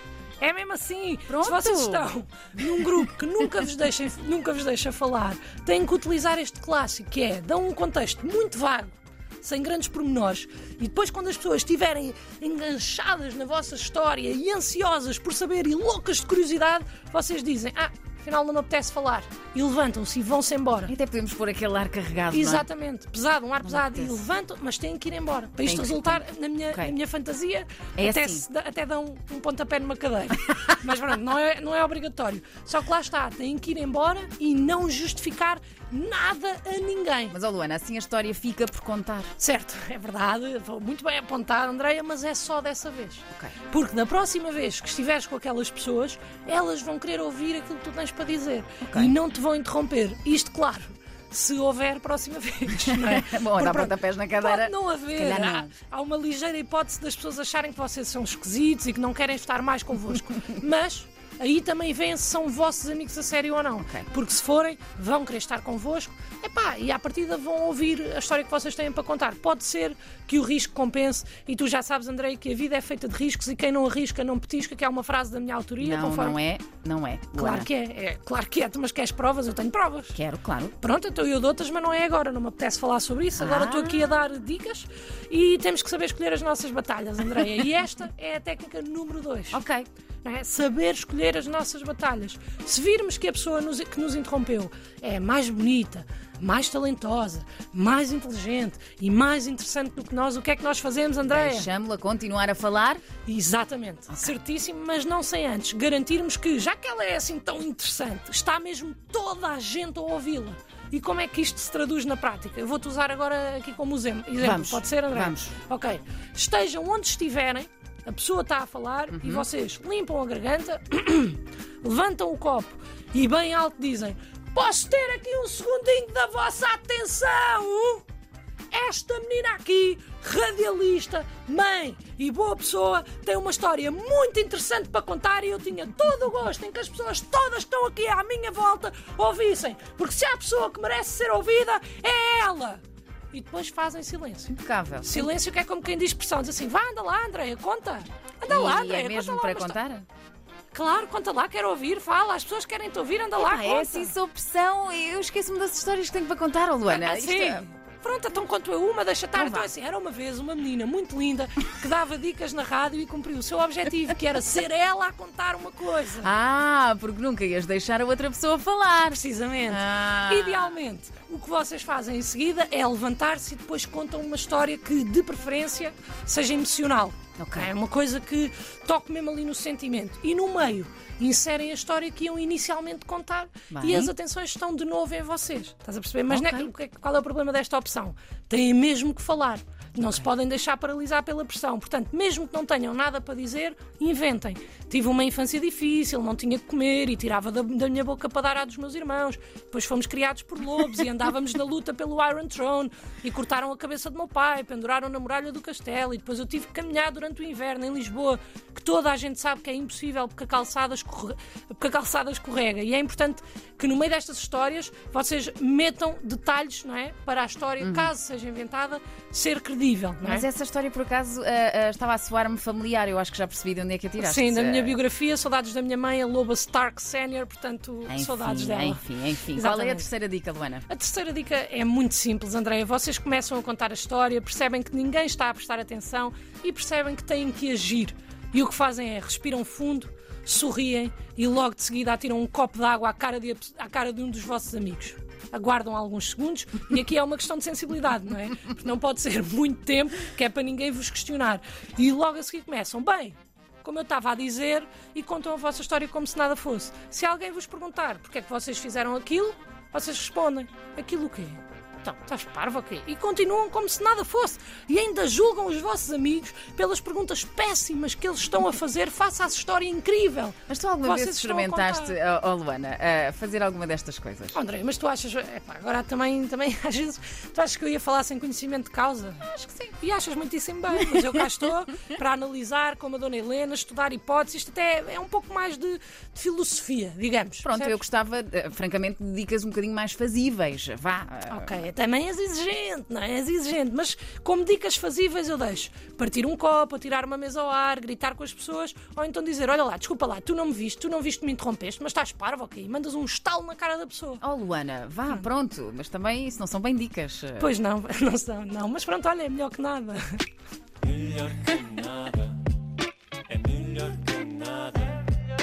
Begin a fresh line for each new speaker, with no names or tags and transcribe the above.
É mesmo assim.
Pronto.
Se vocês estão num grupo que nunca vos, deixem, nunca vos deixa falar, têm que utilizar este clássico, que é dão um contexto muito vago, sem grandes pormenores, e depois quando as pessoas estiverem enganchadas na vossa história e ansiosas por saber e loucas de curiosidade, vocês dizem, ah, afinal não me apetece falar, e levantam-se e vão-se embora.
E Até podemos pôr aquele ar carregado. não é?
Exatamente, pesado, um ar pesado. E
apetece.
levantam, mas têm que ir embora. Para
que-
isto resultar, na minha,
Ok.
na minha fantasia,
É
até,
assim.
se dá- até dão um pontapé numa cadeira. mas pronto, não é, não é obrigatório. Só que lá está, têm que ir embora e não justificar nada a ninguém.
Mas, ó Luana, assim a história fica por contar.
Certo, é verdade, vou muito bem apontar, Andreia, mas é só dessa vez.
Ok.
Porque da próxima vez que estiveres com aquelas pessoas, elas vão querer ouvir aquilo que tu tens para dizer
Ok.
e não te vão interromper. Isto, claro, se houver próxima vez. Não é?
Bom,
Porque,
dá
pronto,
pontapés na cadeira,
Pode não haver.
calhar
Há-
não.
Há, uma ligeira hipótese das pessoas acharem que vocês são esquisitos e que não querem estar mais convosco. mas. Aí também vêem se são vossos amigos a sério ou não.
Ok.
Porque se forem, vão querer estar convosco. Epá, e à partida vão ouvir a história que vocês têm para contar. Pode ser que o risco compense. E tu já sabes, Andrei, que a vida é feita de riscos e quem não arrisca não petisca, que é uma frase da minha autoria.
Não,
conforme...
não é, não é.
Claro que é, é, Claro que é. Tu, mas queres provas? Eu tenho provas.
Quero, claro.
Pronto, então eu dou-te, mas não é agora, não me apetece falar sobre isso. Agora
Ah.
estou aqui a dar dicas e temos que saber escolher as nossas batalhas, Andreia. E esta é a técnica número 2.
Ok.
não é? Saber escolher as nossas batalhas. Se virmos que a pessoa nos- que nos interrompeu é mais bonita, mais talentosa, mais inteligente e mais interessante do que nós, o que é que nós fazemos, Andréia?
Deixamo-la continuar a falar.
Exatamente, certíssimo, mas não sem antes garantirmos que, já que ela é assim tão interessante, está mesmo toda a gente a ouvi-la. E como é que isto se traduz na prática? Eu vou-te usar agora aqui como exemplo. exemplo.
Vamos.
Pode ser, André?
Vamos.
Ok. Estejam onde estiverem, a pessoa está a falar
Uhum.
e vocês limpam a garganta, levantam o copo e bem alto dizem: Posso ter aqui um segundinho da vossa atenção? Esta menina aqui, radialista, mãe e boa pessoa, tem uma história muito interessante para contar e eu tinha todo o gosto em que as pessoas todas que estão aqui à minha volta ouvissem. Porque se há pessoa que merece ser ouvida, é ela. E depois fazem silêncio.
Impecável.
Silêncio que é como quem diz pressão, diz assim, vá, anda lá, Andréia, conta. Anda Tá lá,
E
Andréia,
é mesmo
conta lá tá-
para
uma histó-
contar?
Claro, conta lá, quero ouvir, fala, as pessoas querem te ouvir, anda tá lá,
Epá,
conta.
é assim, sou opção. Eu esqueço-me das histórias que tenho para contar, oh, Luana.
Ah,
Isto
sim.
é-
Pronto, então conto eu uma, deixa estar.
Então
Então,
vá.
assim, era uma vez uma menina muito linda que dava dicas na rádio e cumpriu o seu objetivo, que era ser ela a contar uma coisa.
Ah, porque nunca ias deixar a outra pessoa falar.
Precisamente.
Ah.
Idealmente, o que vocês fazem em seguida é levantar-se e depois contam uma história que, de preferência, seja emocional.
Ok.
É uma coisa que toque mesmo ali no sentimento. E no meio, inserem a história que iam inicialmente contar
Bem.
e as atenções estão de novo em vocês. Estás a perceber? Mas
Ok.
não é que- o que é que- qual é o problema desta opção? Têm mesmo que falar. Não se podem deixar paralisar pela pressão. Portanto, mesmo que não tenham nada para dizer, inventem. Tive uma infância difícil, não tinha que comer e tirava da, da minha boca para dar à dos meus irmãos. Depois fomos criados por lobos e andávamos na luta pelo Iron Throne e cortaram a cabeça do meu pai, penduraram na muralha do castelo e depois eu tive que caminhar durante o inverno em Lisboa, que toda a gente sabe que é impossível porque a calçada escorrega, porque a calçada escorrega. e é importante que no meio destas histórias vocês metam detalhes, não é, para a história, caso seja inventada, ser credível, não é?
Uhum. Mas essa história, por acaso, ah, ah, estava a soar-me familiar. Eu acho que já percebi de onde é que a tiraste.
Sim, da minha
Ah,
biografia, saudades da minha mãe, a Loba Stark Sénior, portanto,
enfim,
saudades dela.
Enfim, enfim. Qual é a
Exatamente.
terceira dica, Luana?
A terceira dica é muito simples, Andréia. Vocês começam a contar a história, percebem que ninguém está a prestar atenção e percebem que têm que agir. E o que fazem é respiram fundo, sorriem e logo de seguida atiram um copo de água à cara de, à cara de um dos vossos amigos. Aguardam alguns segundos e aqui é uma questão de sensibilidade, não é? Porque não pode ser muito tempo, que é para ninguém vos questionar. E logo a seguir começam. Bem, como eu estava a dizer, e contam a vossa história como se nada fosse. Se alguém vos perguntar porque é que vocês fizeram aquilo, vocês respondem: aquilo o quê? Então, estás parvo o quê? E continuam como se nada fosse. E ainda julgam os vossos amigos pelas perguntas péssimas que eles estão a fazer face à história incrível.
Mas tu alguma
Vocês
vez
estão a contar.
experimentaste, oh, oh, Luana, a fazer alguma destas coisas?
Oh, André, mas tu achas. Epá, agora também, também às vezes. Tu achas que eu ia falar sem conhecimento de causa? Acho que sim. E achas muitíssimo bem, mas eu cá estou para analisar como a Dona Helena, estudar hipóteses. Isto até é um pouco mais de, de filosofia, digamos.
Pronto, eu
percebes?
gostava, eh, francamente, de dicas um bocadinho mais fazíveis. Vá. ah,
Ok, é também és exigente, não é? És exigente, mas como dicas fazíveis eu deixo partir um copo, atirar uma mesa ao ar, gritar com as pessoas, ou então dizer: Olha lá, desculpa lá, tu não me viste, tu não viste que me interrompeste, mas estás parvo, ok? E mandas um estalo na cara da pessoa.
Oh, Luana, vá, pronto. Mas também isso não são bem dicas. eh,
Pois não, não são, não. Mas pronto, olha, é melhor que nada.
Melhor que